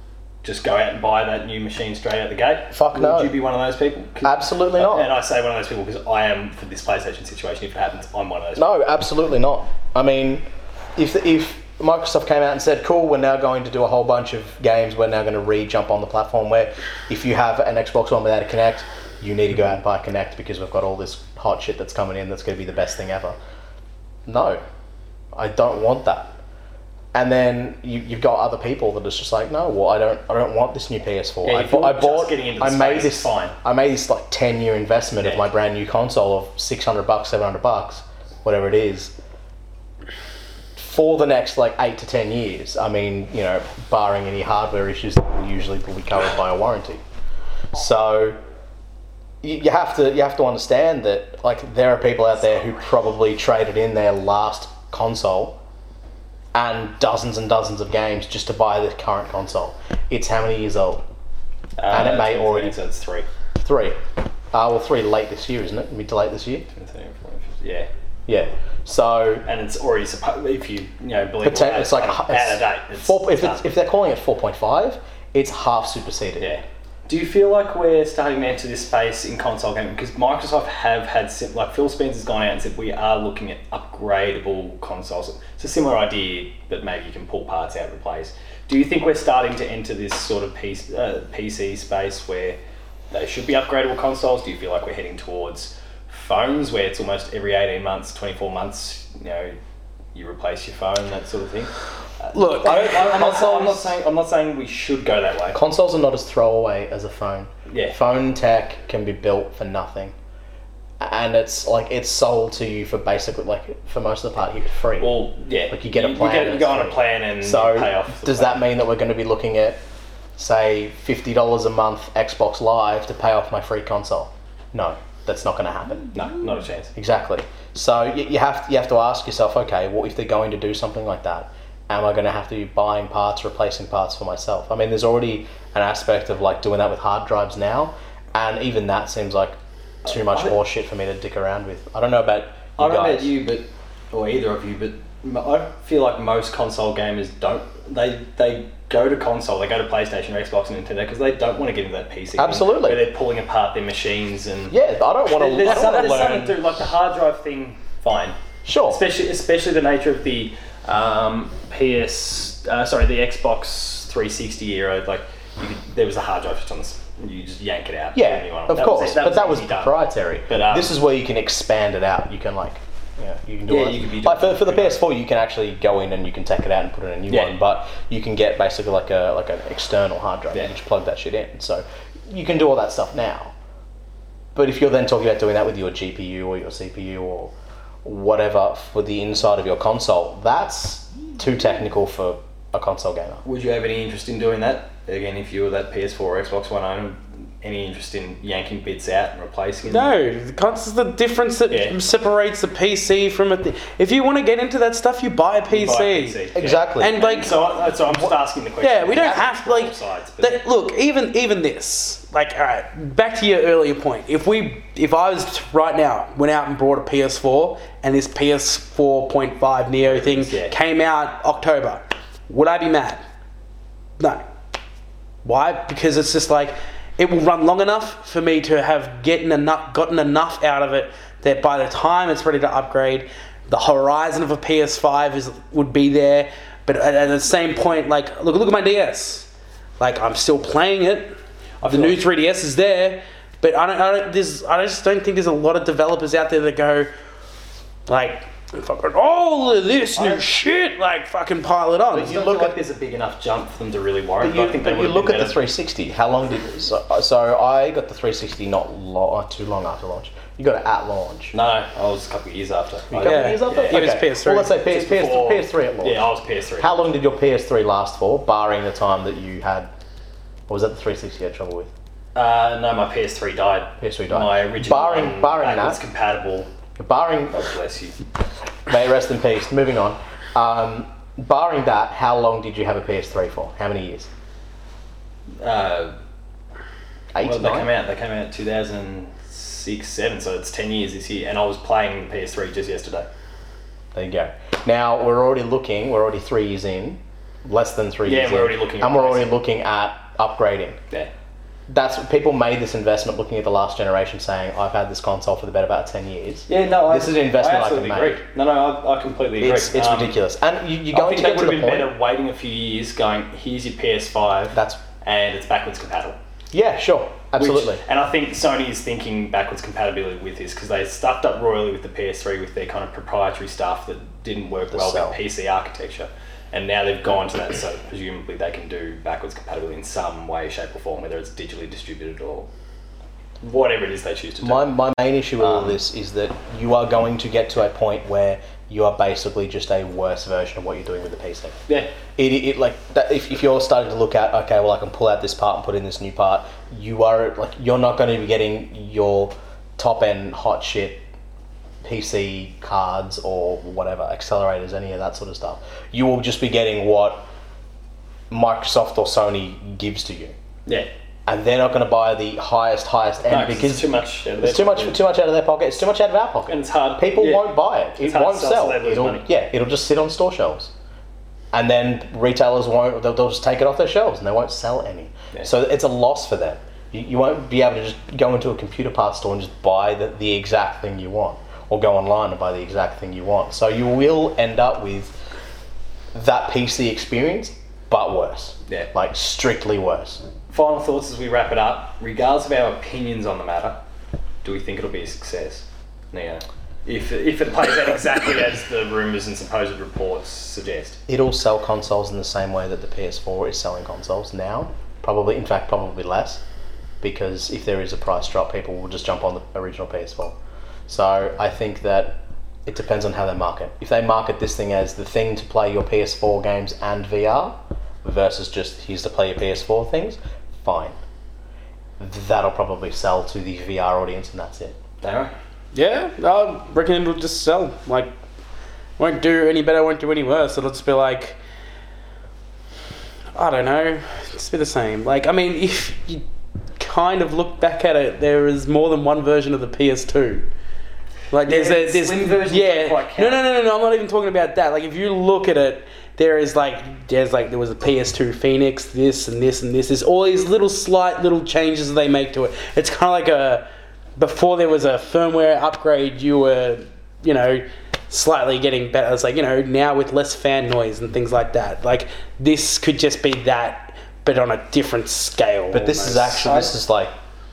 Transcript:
just go out and buy that new machine straight out the gate? Fuck Would no. you be one of those people? 'Cause- Absolutely not. And I say one of those people because I am for this PlayStation situation. If it happens, I'm one of those. No, absolutely not. I mean, if if Microsoft came out and said, "Cool, we're now going to do a whole bunch of games. We're now going to re-jump on the platform where, if you have an Xbox One without a Connect, you need to go out and buy a Connect because we've got all this hot shit that's coming in. That's going to be the best thing ever." No, I don't want that. And then you, you've got other people that is just like, "No, well, I don't, I don't want this new PS4. Yeah, I, if bought, I you're just bought, getting into the I made space, this fine. I made this like ten year investment of Yeah. my brand new console of six hundred bucks, seven hundred bucks, whatever it is." for the next like eight to ten years. I mean, you know, barring any hardware issues that will usually be covered by a warranty. So you, you have to you have to understand that like there are people out there who probably traded in their last console and dozens and dozens of games just to buy the current console. It's how many years old? Uh, And it may 2013, already- So it's three. Three. Uh, well, three late this year, isn't it? Mid to late this year. 2013, 2015, Yeah. Yeah. So And it's already supposed, if you, you know, believe Pretend all it's like that, a- out of date. It's four, if, it's, done. if they're calling it 4.5, it's half superseded. Yeah. Do you feel like we're starting to enter this space in console gaming? Because Microsoft have had, sim- like Phil Spencer's gone out and said, we are looking at upgradable consoles. It's a similar idea, but maybe you can pull parts out and replace. Do you think we're starting to enter this sort of PC, uh, PC space where they should be upgradable consoles? Do you feel like we're heading towards phones where it's almost every 18 months, 24 months, you know, you replace your phone, that sort of thing? Look, I don't, I- I'm, not, I'm, not Consoles- saying, I'm not saying we should go that way. Consoles are not as throwaway as a phone. Yeah. Phone tech can be built for nothing. And it's like it's sold to you for basically like for most of the part here for free. Well, yeah. Like, you get a plan You, and go it's on a free. plan and so you pay off. the does plan. that mean that we're going to be looking at say fifty dollars a month Xbox Live to pay off my free console? No, that's not going to happen. No, not a chance. Exactly. So you, you have to, you have to ask yourself, okay, well, if they're going to do something like that, am I going to have to be buying parts, replacing parts for myself? I mean, there's already an aspect of like doing that with hard drives now, and even that seems like too much I- horseshit for me to dick around with. I don't know about you I don't know guys. about you, but or either of you, but m- I feel like most console gamers don't. They they go to console, they go to PlayStation or Xbox and Nintendo because they don't want to get into that PC. thing Absolutely. where they're pulling apart their machines and Yeah, I don't want There- to. There's, I some, don't there's something want to through learn. like the hard drive thing. Fine, Sure. especially especially the nature of the um, PS, uh, sorry, the Xbox 360 era. Like you could, there was a hard drive just on this, you just yank it out. Yeah, put a new one on. of That was course, it. but that was easy done. proprietary. But, um, this is where you can expand it out. You can like, yeah, you can do Yeah, it. you can be like for, doing for the pretty much. PS4, you can actually go in and you can take it out and put in a new Yeah. one. But you can get basically like a like an external hard drive. Yeah. You just plug that shit in. So you can do all that stuff now. But if you're then talking about doing that with your GPU or your CPU or whatever for the inside of your console, that's too technical for a console gamer. Would you have any interest in doing that? Again, if you were that PS4 or Xbox One owner, any interest in yanking bits out and replacing them? No, the cons- is the difference that Yeah. separates a PC from a. Th- if you want to get into that stuff, you buy a PC. Buy a PC, yeah. Exactly. And like, So, I, so I'm just asking the question. yeah, we don't That's have to like. both sides, but- that, look, even even this, like, all right, back to your earlier point. If we, if I was t- right now, went out and bought a PS4, and this PS4.5 Neo thing Yeah. came out October, would I be mad? No. Why? Because it's just like it will run long enough for me to have gotten enough, gotten enough out of it that by the time it's ready to upgrade, the horizon of a PS5 is would be there. But at, at the same point, like look, look at my DS. Like I'm still playing it. The feel new like- 3DS is there, but I don't. I don't. There's. I just don't think there's a lot of developers out there that go, like, fucking all of this new I- shit, like fucking pile it on. But you look like there's a big enough jump for them to really worry. But you, I think but they you would've look been at the better. 360. How long did so, so I got the 360 not lo- uh, too long after launch. You got it at launch. No, I was a couple of years after. Couple Yeah. years after? Yeah, it was PS3. Well, let's say PS, Just before- PS, PS3 at launch. Yeah, I was PS3. How long did your PS3 last for, barring the time that you had? Or was that the 360 you had trouble with? Uh, no, my PS3 died. PS3 died. My original Barring- one, barring backwards that. compatible. Barring, God bless you. may it rest in peace. Moving on. Um, barring that, how long did you have a PS3 for? How many years? Uh, Eight, well, they nine? came out. They came out 2006, seven. So it's ten years this year, and I was playing the PS3 just yesterday. There you go. Now we're already looking. We're already three years in, less than three Yeah, years. we're in, already looking at and we're pricing. already looking at upgrading. Yeah. that's people made this investment looking at the last generation, saying I've had this console for the better part of ten years. Yeah, no, This is an investment I can absolutely make. agree. No, no, I, I completely agree. It's, it's Um, ridiculous, and you, you're I think going to that get to would the have point. been better waiting a few years. Going, here's your PS5, That's and it's backwards compatible. yeah, sure, Which- absolutely. and I think Sony is thinking backwards compatibility with this because they stuffed up royally with the PS3 with their kind of proprietary stuff that didn't work well cell. with PC architecture. And now they've gone to that, so presumably they can do backwards compatibility in some way, shape, or form, whether it's digitally distributed or whatever it is they choose to do. My, my main issue with all Um, this is that you are going to get to a point where you are basically just a worse version of what you're doing with the PC. yeah, It, it like that, if, if you're starting to look at okay, well I can pull out this part and put in this new part, you are like you're not going to be getting your top end hot shit PC cards or whatever accelerators, any of that sort of stuff. You will just be getting what Microsoft or Sony gives to you, yeah. and they're not going to buy the highest highest end No, 'cause because it's too much. yeah, it's too much too much out of their pocket. It's too much out of our pocket. And it's hard. People yeah. won't buy it. It hard to won't sell, so sell. they lose it'll, money. Yeah, it'll just sit on store shelves, and then retailers won't. They'll, they'll just take it off their shelves and they won't sell any. Yeah. So it's a loss for them. You, you won't be able to just go into a computer parts store and just buy the, the exact thing you want, or go online and buy the exact thing you want. So you will end up with that PC experience, but worse. Yeah. like strictly worse. Final thoughts as we wrap it up. Regardless of our opinions on the matter, do we think it'll be a success? Neo. If, if it plays out exactly as the rumours and supposed reports suggest. it'll sell consoles in the same way that the PS4 is selling consoles now. Probably, in fact, probably less, because if there is a price drop, people will just jump on the original PS4. So I think that it depends on how they market. If they market this thing as the thing to play your PS4 games and VR, versus just here's to play your PS4 things, fine. That'll probably sell to the VR audience, and that's it. Darrow? Yeah, I reckon it'll just sell. Like, won't do any better, won't do any worse. It'll just be like, I don't know, just be the same. Like, I mean, if you kind of look back at it, there is more than one version of the PS2. Like, there's Yeah, a there's slim versions yeah, don't quite no, count. no, no, no, no. I'm not even talking about that. Like, if you look at it. There is like there's like there was a PS2 Phoenix, this and this and this. There's all these little slight little changes that they make to it. It's kind of like a before there was a firmware upgrade, you were, you know, slightly getting better. It's like, you know, now with less fan noise and things like that. Like, this could just be that, but on a different scale. But this is actually this is like